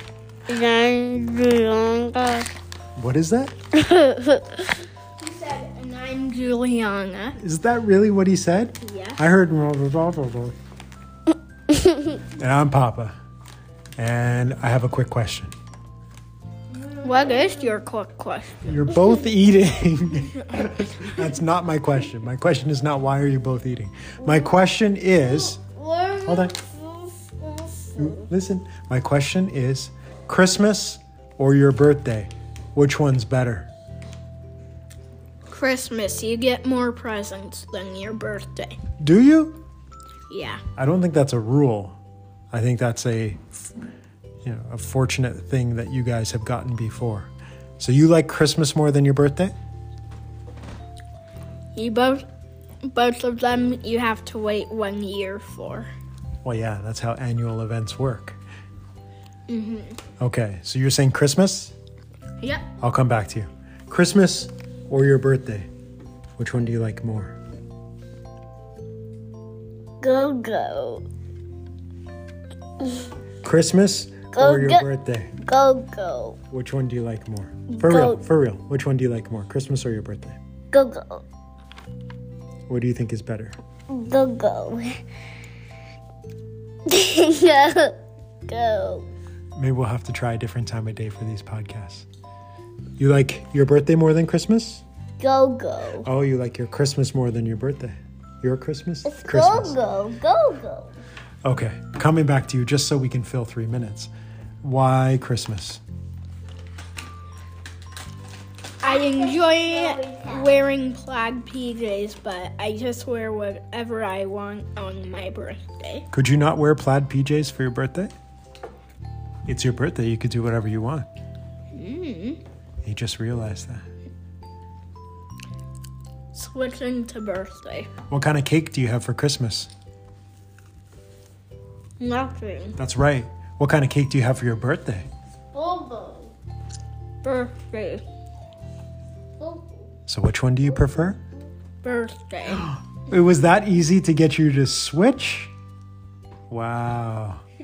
Nine Juliana. What is that? He said, and I'm Juliana. Is that really what he said? Yeah. I heard. and I'm Papa. And I have a quick question. What is your quick question? You're both eating. That's not my question. My question is not why are you both eating. My question is Hold on. Listen, my question is Christmas or your birthday? Which one's better? Christmas, you get more presents than your birthday. Do you? Yeah. I don't think that's a rule. I think that's a you know, a fortunate thing that you guys have gotten before. So you like Christmas more than your birthday? You both, both of them, you have to wait one year for. Well, yeah, that's how annual events work. Mm-hmm. Okay, so you're saying Christmas? Yep. I'll come back to you. Christmas or your birthday? Which one do you like more? Go go. Christmas Go or your get- birthday? Go go. Which one do you like more? For Go- real, for real. Which one do you like more? Christmas or your birthday? Go go. What do you think is better? Go go. go go. Maybe we'll have to try a different time of day for these podcasts. You like your birthday more than Christmas? Go go. Oh, you like your Christmas more than your birthday. Your Christmas? Go Christmas. go. Go go. Okay, coming back to you just so we can fill three minutes. Why Christmas? I enjoy wearing plaid PJs, but I just wear whatever I want on my birthday. Could you not wear plaid PJs for your birthday? It's your birthday. You could do whatever you want. You just realized that. Switching to birthday. What kind of cake do you have for Christmas? Nothing. That's right. What kind of cake do you have for your birthday? Go Birthday. go. So, which one do you prefer? Birthday. It was that easy to get you to switch? Wow.